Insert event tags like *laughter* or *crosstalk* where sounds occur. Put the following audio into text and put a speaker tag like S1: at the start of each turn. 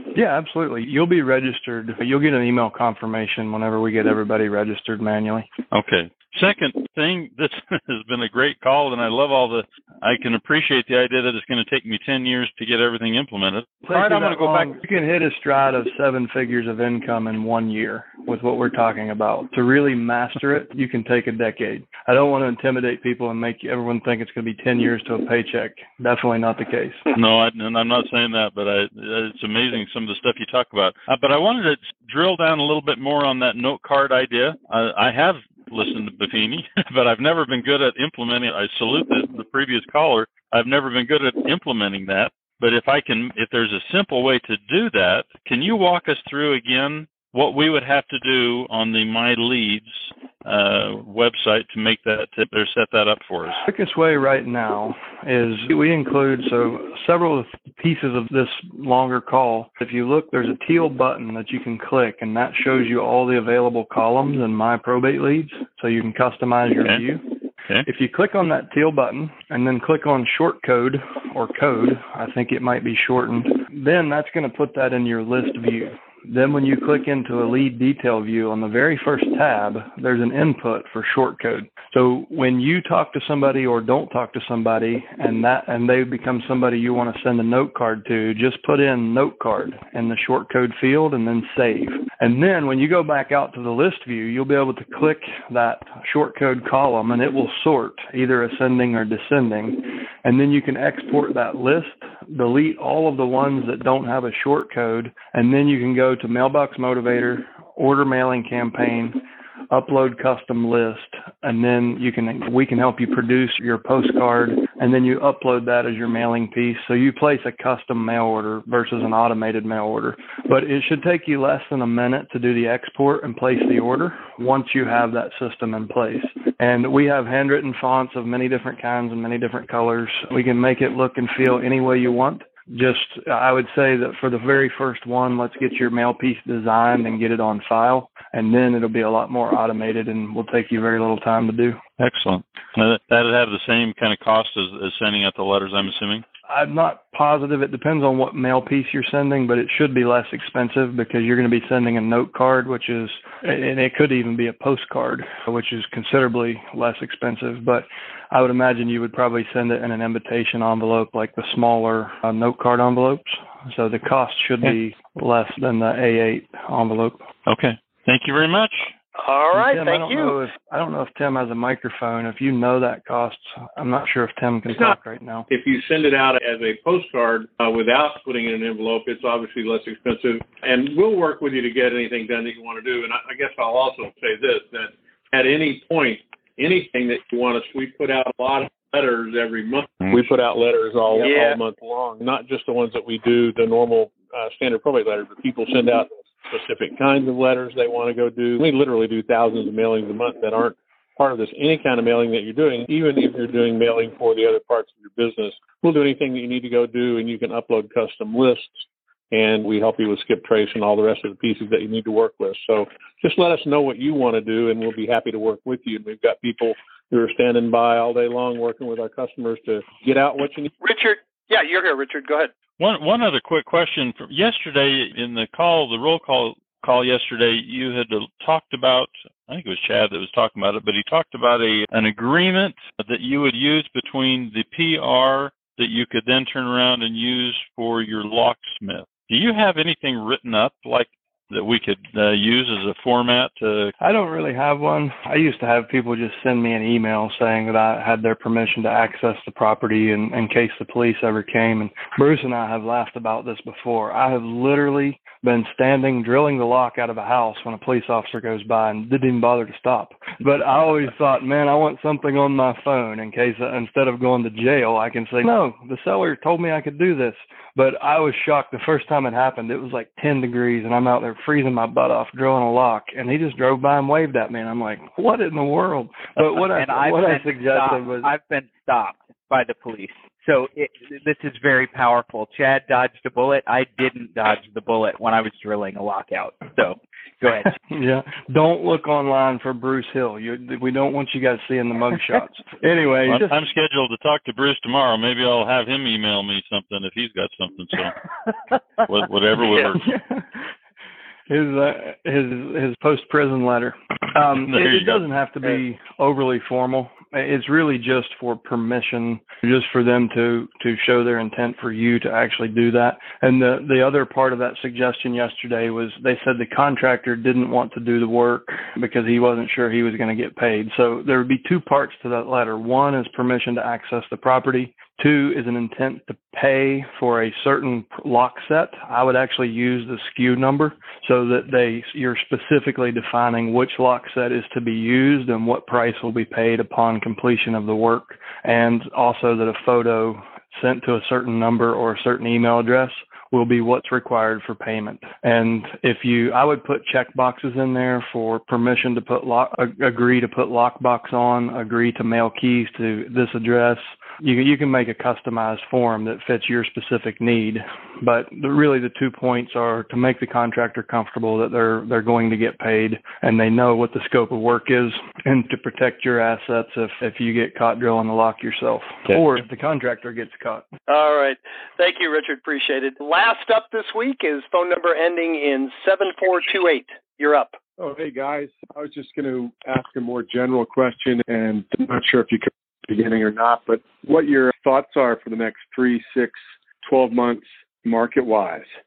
S1: Yeah, absolutely. You'll be registered. You'll get an email confirmation whenever we get everybody registered manually.
S2: Okay. Second thing, *laughs* this has been a great call, and I love all the. I can appreciate the idea that it's going to take me ten years to get everything implemented.
S1: All right, I'm going to go long. back. Um, you can hit a stride of seven figures of income in one year with what we're talking about. To really master it, you can take a decade. I don't want to intimidate people and make everyone think it's going to be ten years to a paycheck. Definitely not the case.
S2: No, I, and I'm not saying that, but I, it's amazing some of the stuff you talk about. Uh, but I wanted to drill down a little bit more on that note card idea. Uh, I have listened to Buffini, *laughs* but I've never been good at implementing. I salute the, the previous caller. I've never been good at implementing that. But if I can, if there's a simple way to do that, can you walk us through again what we would have to do on the My Leads uh, website to make that or set that up for us?
S1: The quickest way right now is we include so several pieces of this longer call. If you look, there's a teal button that you can click, and that shows you all the available columns in My Probate Leads, so you can customize your
S2: okay.
S1: view.
S2: Okay.
S1: If you click on that teal button and then click on short code or code, I think it might be shortened, then that's going to put that in your list view. Then when you click into a lead detail view on the very first tab, there's an input for short code. So when you talk to somebody or don't talk to somebody and that and they become somebody you want to send a note card to, just put in note card in the short code field and then save. And then when you go back out to the list view, you'll be able to click that short code column and it will sort either ascending or descending. And then you can export that list, delete all of the ones that don't have a short code, and then you can go to Mailbox Motivator, order mailing campaign, upload custom list, and then you can we can help you produce your postcard, and then you upload that as your mailing piece. So you place a custom mail order versus an automated mail order. But it should take you less than a minute to do the export and place the order once you have that system in place. And we have handwritten fonts of many different kinds and many different colors. We can make it look and feel any way you want just I would say that for the very first one, let's get your mail piece designed and get it on file, and then it'll be a lot more automated and will take you very little time to do.
S2: Excellent. That'd have the same kind of cost as, as sending out the letters, I'm assuming.
S1: I'm not positive. It depends on what mail piece you're sending, but it should be less expensive because you're going to be sending a note card, which is, and it could even be a postcard, which is considerably less expensive. But I would imagine you would probably send it in an invitation envelope, like the smaller uh, note card envelopes. So the cost should be less than the A8 envelope.
S2: Okay. Thank you very much.
S3: All right,
S1: Tim,
S3: thank
S1: I don't
S3: you.
S1: Know if, I don't know if Tim has a microphone. If you know that cost, I'm not sure if Tim can
S4: it's
S1: talk
S4: not,
S1: right now.
S4: If you send it out as a postcard uh, without putting it in an envelope, it's obviously less expensive. And we'll work with you to get anything done that you want to do. And I, I guess I'll also say this, that at any point, anything that you want us, we put out a lot of letters every month. We put out letters all,
S3: Yeah.
S4: all month long, not just the ones that we do, the normal uh, standard probate letters, but people send out specific kinds of letters they want to go do. We literally do thousands of mailings a month that aren't part of this. Any kind of mailing that you're doing, even if you're doing mailing for the other parts of your business, we'll do anything that you need to go do, and you can upload custom lists. And we help you with skip trace and all the rest of the pieces that you need to work with. So just let us know what you want to do, and we'll be happy to work with you. We've got people who are standing by all day long working with our customers to get out what you need.
S3: Richard, yeah, you're here, Richard. Go ahead.
S2: One one other quick question. From yesterday in the call, the roll call call yesterday, you had talked about. I think it was Chad that was talking about it, but he talked about a an agreement that you would use between the PR that you could then turn around and use for your locksmith. Do you have anything written up like that we could uh, use as a format to
S1: I don't really have one. I used to have people just send me an email saying that I had their permission to access the property in, in case the police ever came. And Bruce and I have laughed about this before. I have literally been standing drilling the lock out of a house when a police officer goes by and didn't even bother to stop. But I always *laughs* thought, man, I want something on my phone in case uh, instead of going to jail, I can say, no, the seller told me I could do this. But I was shocked the first time it happened. It was like 10 degrees and I'm out there freezing my butt off drilling a lock and he just drove by and waved at me and I'm like, what in the world? But what I what I suggested
S5: stopped.
S1: was
S5: I've been stopped by the police. So it, this is very powerful. Chad dodged a bullet. I didn't dodge the bullet when I was drilling a lockout. So go ahead. *laughs*
S1: yeah. Don't look online for Bruce Hill. You, we don't want you guys seeing the mug *laughs* shots. anyway,
S2: Well,
S1: just,
S2: I'm scheduled to talk to Bruce tomorrow. Maybe I'll have him email me something if he's got something. So *laughs* whatever would work.
S1: his uh, his his post prison letter. Um, it, it doesn't have to be overly formal. It's really just for permission, just for them to to show their intent for you to actually do that. And the the other part of that suggestion yesterday was they said the contractor didn't want to do the work because he wasn't sure he was going to get paid. So there would be two parts to that letter. One is permission to access the property. Two is an intent to pay for a certain lock set. I would actually use the SKU number so that they you're specifically defining which lock set is to be used and what price will be paid upon completion of the work, and also that a photo sent to a certain number or a certain email address will be what's required for payment. And if you, I would put check boxes in there for permission to put lock, agree to put lockbox on, agree to mail keys to this address. You, you can make a customized form that fits your specific need. But the, really the two points are to make the contractor comfortable that they're, they're going to get paid and they know what the scope of work is and to protect your assets if, if you get caught drilling the lock yourself
S2: Okay.
S1: or if the contractor gets caught.
S3: All right. Thank you, Richard. Appreciate it. Last up this week is phone number ending in 7428. You're up.
S6: Oh, hey guys. I was just going to ask a more general question, and I'm not sure if you could beginning or not, but what your thoughts are for the next three, six, twelve months market wise.